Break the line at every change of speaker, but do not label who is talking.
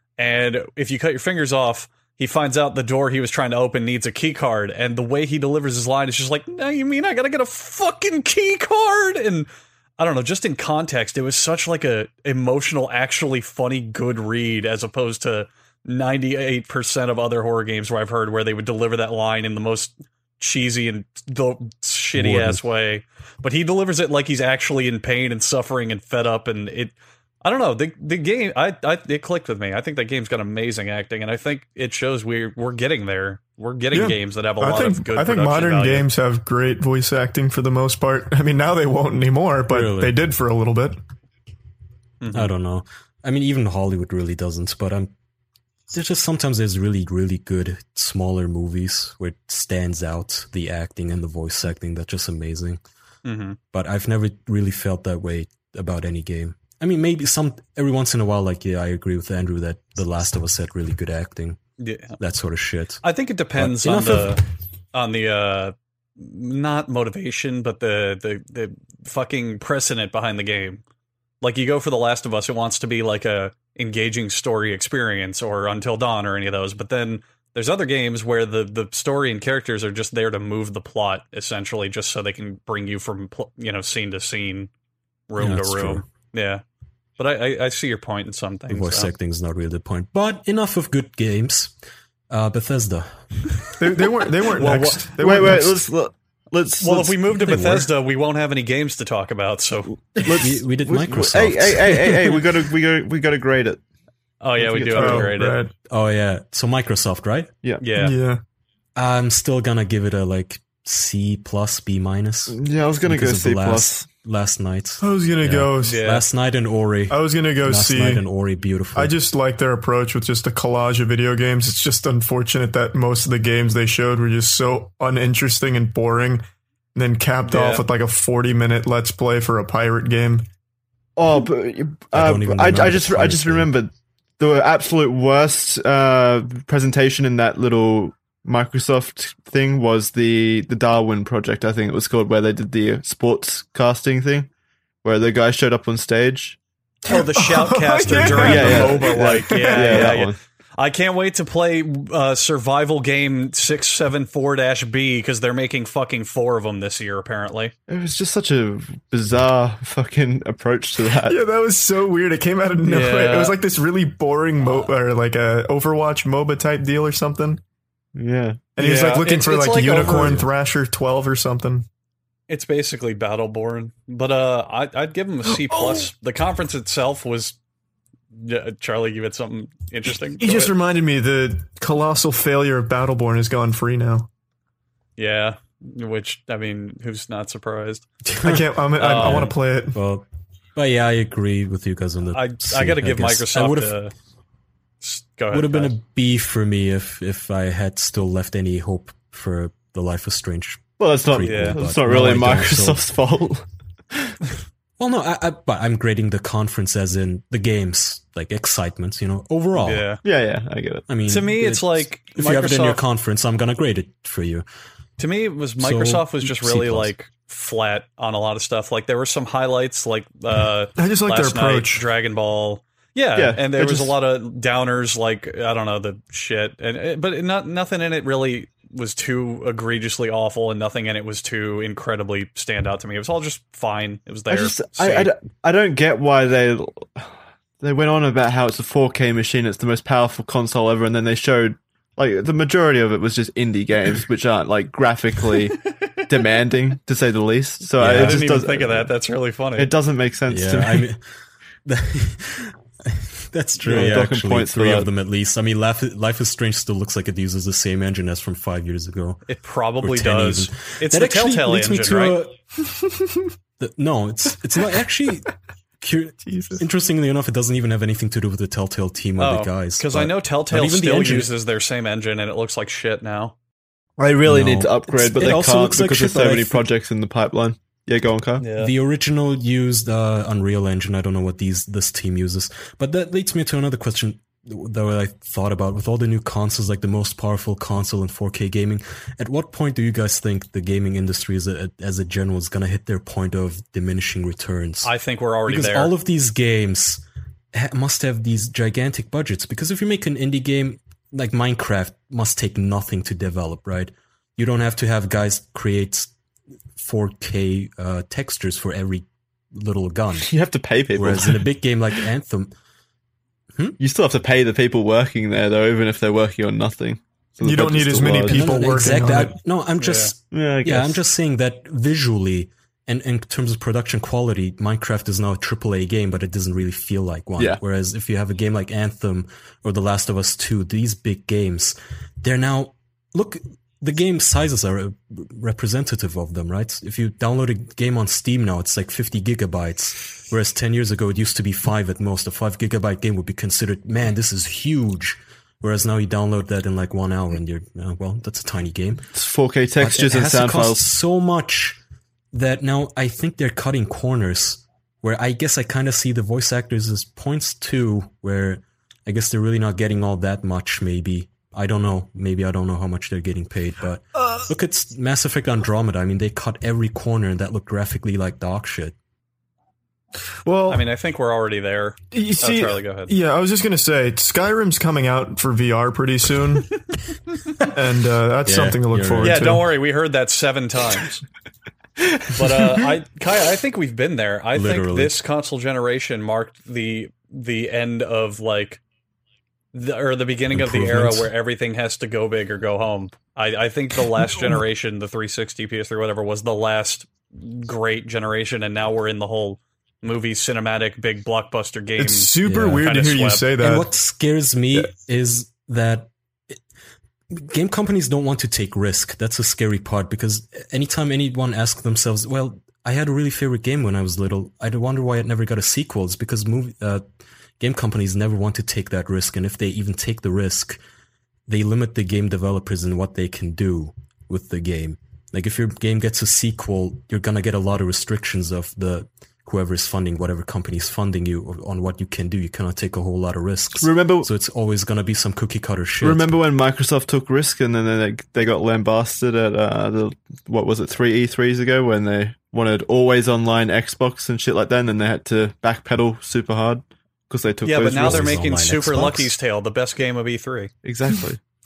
And if you cut your fingers off, he finds out the door he was trying to open needs a key card. And the way he delivers his line is just like, "Now you mean I gotta get a fucking key card?" And I don't know, just in context, it was such like a emotional, actually funny, good read as opposed to 98% of other horror games where I've heard where they would deliver that line in the most cheesy and the shitty ass way. But he delivers it like he's actually in pain and suffering and fed up and it I don't know. The the game I, I it clicked with me. I think that game's got amazing acting and I think it shows we're we're getting there. We're getting
Yeah.
games that have a
I
lot
think
of good
I think
production
modern
value.
games have great voice acting for the most part. I mean, now they won't anymore, but
Really?
they did for a little bit.
I don't know. I mean, even Hollywood really doesn't. But I'm. There's just sometimes there's really, really good smaller movies where it stands out the acting and the voice acting. That's just amazing.
Mhm.
but I've never really felt that way about any game. I mean, maybe some every once in a while, like yeah, I agree with Andrew that The Last of Us had really good acting,
Yeah.
that sort of shit.
I think it depends
But
on
enough of-
the on the uh not motivation, but the the the fucking precedent behind the game. Like you go for The Last of Us, it wants to be like a engaging story experience or Until Dawn or any of those, but then there's other games where the the story and characters are just there to move the plot essentially just so they can bring you from pl- you know scene to scene, room to
Yeah, that's
room.
true.
Yeah. But I, I, I see your point in some
The
things.
voice
Uh,
acting is not really the point. But enough of good games. Uh, Bethesda.
They, they weren't. They weren't
Well,
next. They
wait,
weren't next.
wait. Let's let, let's.
well, if
let's,
we move to
they were.
Bethesda, we won't have any games to talk about. So,
let's-
We, we did
we-
Microsoft.
Hey, hey, hey, hey, hey! We gotta, we gotta, we gotta grade it.
oh yeah, we do
Oh,
have to grade it.
Brad.
Oh yeah, so Microsoft, right?
Yeah.
Yeah,
I'm still gonna give it a like C plus, B minus.
Yeah, I was gonna
Because
go
of the
C plus.
last- Last night,
I was gonna
Yeah.
go.
Yeah.
last night in Ori,
I was gonna go
last night
see.
in Ori, beautiful.
I just like their approach with just a collage of video games. It's just unfortunate that most of the games they showed were just so uninteresting and boring, and then capped
Yeah.
off with like a forty-minute let's play for a pirate game.
Oh, but, uh,
I don't even
I, I
remember
just,
the
I just
first one.
remembered the absolute worst uh, presentation in that little Microsoft thing was the the Darwin Project. I think it was called, where they did the sports casting thing, where the guy showed up on stage.
Oh, the shoutcaster
Yeah.
during
Yeah,
yeah.
the MOBA, like yeah, yeah,
that
yeah.
one.
I can't wait to play uh, survival game six seven four dash B because they're making fucking four of them this year apparently.
It was just such a bizarre fucking approach to that.
Yeah, that was so weird. It came out of nowhere.
Yeah.
It was like this really boring mo- or like a Overwatch MOBA type deal or something.
Yeah.
And he was
Yeah.
like looking
It's-
for
it's
like,
like
Unicorn
over-
Thrasher twelve or something.
It's basically Battleborn, but uh, I, I'd give them a
Oh.
C plus. The conference itself was. Yeah, Charlie, you had something interesting.
He
Go
just
ahead.
reminded me the colossal failure of Battleborn is gone free now.
yeah, which I mean, who's not surprised?
I can't. I'm, I, I
Oh.
want to play it.
well, but yeah, I agree with you guys on the.
I
C,
I got to give
guess. I
Microsoft.
would've-
a- s- go ahead.
would have been
guys.
a B for me if if I had still left any hope for the Life is Strange.
Well, that's not.
Yeah.
That's
But
not really
no, I don't, so-
Microsoft's fault.
Well, no, I, I, but I'm grading the conference as in the games, like excitement. You know, overall.
yeah.
yeah, yeah, I get it.
I mean,
To me, it's like
if you have it in your
Microsoft-
conference, I'm gonna grade it for you.
To me, it was
So,
Microsoft was just
C
really
plus.
like flat on a lot of stuff. Like there were some highlights, like uh,
I just like their
last night,
approach.
Dragon Ball. Yeah,
Yeah,
and there
it
was
just-
a lot of downers, like I don't know the shit, and eh, but not nothing in it really was too egregiously awful, and nothing in it was too incredibly stand out to me. It was all just fine. It was there.
I just,
safe.
I, I, don't- I don't get why they they went on about how it's a 4K machine, it's the most powerful console ever, and then they showed like the majority of it was just indie games, which aren't like graphically demanding to say the least. So
I
Yeah,
it
I
just
didn't even
doesn't
think of that. That's really funny.
It doesn't make sense to
Yeah,
me.
I mean, that's true.
Yeah,
Yeah,
talking
actually,
points for
three
that.
of them at least. I mean, Life, Life is Strange still looks like it uses the same engine as from five years ago.
it probably
Or 10
does.
even.
It's the Telltale engine, right?
a, the- no, it's it's not actually. Cur-
Jesus.
interestingly enough, it doesn't even have anything to do with the Telltale team or the
Oh,
guys.
Because
but
I know Telltale
even the
still
engine-
uses their same engine, and it looks like shit now.
I really
No.
need to upgrade,
It's-
but
it
they
also
can't
looks
because
like shit,
there's so
but I
many
think-
projects in the pipeline. Yeah, go on, Kyle.
Yeah.
The original used uh, Unreal Engine. I don't know what these this team uses, but that leads me to another question that I thought about. With all the new consoles, like the most powerful console in 4K gaming, at what point do you guys think the gaming industry, is a, as a general, is going to hit their point of diminishing returns?
I think we're already
because
there.
all of these games ha- must have these gigantic budgets. Because if you make an indie game like Minecraft, must take nothing to develop, right? You don't have to have guys create 4K uh, textures for every little gun.
You have to pay people.
Whereas in a big game like Anthem,
you still have to pay the people working there, though, even if they're working on nothing. So the
You don't need
budget's
as
still
many
large.
people. working
exactly.
on
I- no, I'm just
Yeah, I guess.
Yeah, I'm just saying that visually and in terms of production quality, Minecraft is now a AAA game, but it doesn't really feel like one.
Yeah.
Whereas if you have a game like Anthem or The Last of Us 2, these big games, they're now look the game sizes are uh, representative of them, right? If you download a game on Steam now, it's like 50 gigabytes, whereas 10 years ago it used to be 5 at most. A 5 gigabyte game would be considered, man, this is huge. Whereas now you download that in like 1 hour and you're, uh, well, that's a tiny game.
It's 4K
Like,
textures
it
and
has to
sound
cost
files.
so much that now I think they're cutting corners. Where I guess I kind of see the voice actors as points too, where I guess they're really not getting all that much. Maybe I don't know. Maybe I don't know how much they're getting paid. But look at Mass Effect Andromeda. I mean, they cut every corner, and that looked graphically like dog shit.
Well,
I mean, I think we're already there.
you
Oh,
see,
Charlie, go ahead.
Yeah, I was just gonna say Skyrim's coming out for VR pretty soon, and uh, that's
Yeah,
something to look
you're
forward
Yeah,
to.
don't worry. We heard that seven times. But uh, I, Kaya, I think we've been there. I think
Literally.
this console generation marked the the end of like, the, or the beginning of the era
Improvements.
where everything has to go big or go home. I, I think the last generation, the 360, PS3, whatever, was the last great generation, and now we're in the whole movie cinematic big blockbuster game.
It's super
Yeah.
weird to
Kinda
hear you
swept.
say
And
that.
what scares me
Yeah.
is that it- game companies don't want to take risk. That's a scary part because anytime anyone asks themselves, "Well, I had a really favorite game when I was little. I wonder why it never got a sequel." It's because movie, uh, game companies never want to take that risk, and if they even take the risk, they limit the game developers and what they can do with the game. Like if your game gets a sequel, you're gonna get a lot of restrictions of the whoever's funding whatever company's funding you on what you can do. You cannot take a whole lot of risks.
Remember,
So it's always gonna be some cookie cutter shit.
remember when Microsoft took risk and then they they got lambasted at uh, the what was it three E3s ago when they wanted always online Xbox and shit like that, and then they had to backpedal super hard because they took
yeah, but
those
now they're
risks.
releases
making
online
Super
Xbox.
Lucky's Tale, the best game of E E3.
exactly.